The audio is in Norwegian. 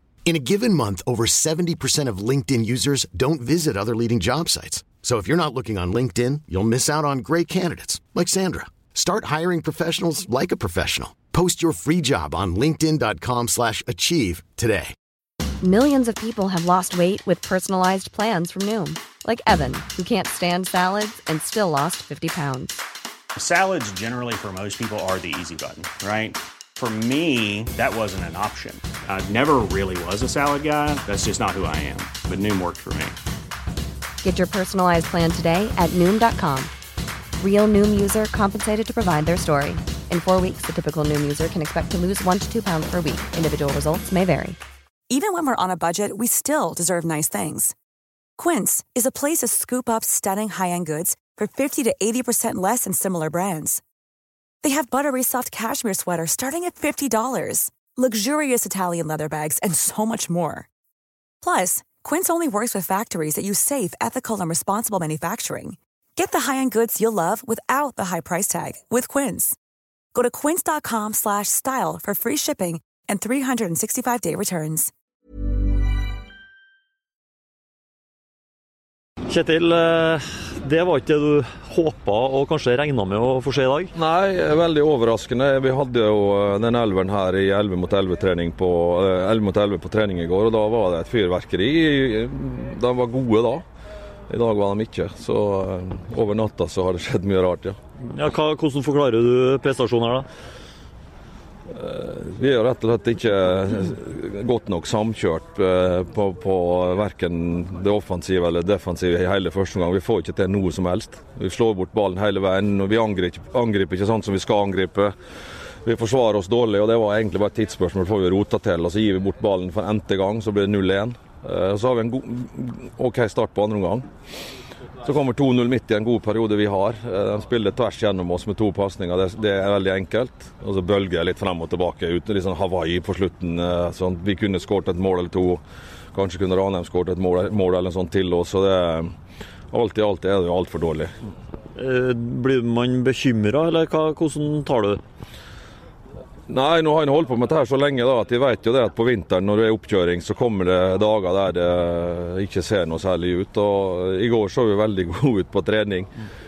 In a given month, over 70% of LinkedIn users don't visit other leading job sites. So if you're not looking on LinkedIn, you'll miss out on great candidates like Sandra. Start hiring professionals like a professional. Post your free job on linkedin.com/achieve slash achieve today. Millions of people have lost weight with personalized plans from Noom, like Evan, who can't stand salads and still lost 50 pounds. Salads, generally, for most people, are the easy button, right? For me, that wasn't an option. I never really was a salad guy. That's just not who I am. But Noom worked for me. Get your personalized plan today at Noom.com. Real Noom user compensated to provide their story. In four weeks, the typical Noom user can expect to lose one to two pounds per week. Individual results may vary. Even when we're on a budget, we still deserve nice things. Quince is a place to scoop up stunning high-end goods for 50 to 80% less than similar brands. They have buttery soft cashmere sweaters starting at $50, luxurious Italian leather bags, and so much more. Plus, Quince only works with factories that use safe, ethical, and responsible manufacturing. Get the high-end goods you'll love without the high price tag with Quince. Go to quince.com slash style for free shipping and 365-day returns. Kjetil, eh, det var ikke det du håpa og kanskje regna med å få se i dag? Nei, veldig overraskende. Vi hadde jo eh, den elveren her i 11 mot 11 trening på, eh, 11 mot 11 på trening i går, og da var det et fyrverkeri. De var gode da. I dag var de ikke. Så eh, over natta så har det skjedd mye rart, ja. Ja, hva, hvordan forklarer du prestasjonen her, da? Eh, Vi er rett og slett ikke godt nok samkjørt eh, på, på verken det offensive eller defensive i hele første omgang. Vi får ikke til noe som helst. Vi slår bort ballen hele veien. og Vi angriper, angriper ikke sånn som vi skal angripe. Vi forsvarer oss dårlig, og det var egentlig bare et tidsspørsmål før vi rota til. Og så gir vi bort ballen for n-te gang, så blir det 0-1. Eh, og Så har vi en god, OK start på andre omgang. Så kommer 2-0 midt i en god periode vi har. Eh, De spiller tvers gjennom oss med to pasninger. Det, det er veldig enkelt. Og så bølger jeg litt frem og tilbake. Ut, litt sånn Hawaii på slutten. eh, Sånn, vi kunne skåret et mål eller to. Kanskje kunne Ranheim skåret et mål, mål eller en sånn til oss. Så det, alt i alt er det jo altfor dårlig. Eh, Blir man bekymra, eller hva, hvordan tar du det? Nei, nå har en holdt på med dette her så lenge da, at de vet jo det at på vinteren når det er oppkjøring, så kommer det dager der det ikke ser noe særlig ut. Og I går så vi veldig gode ut på trening.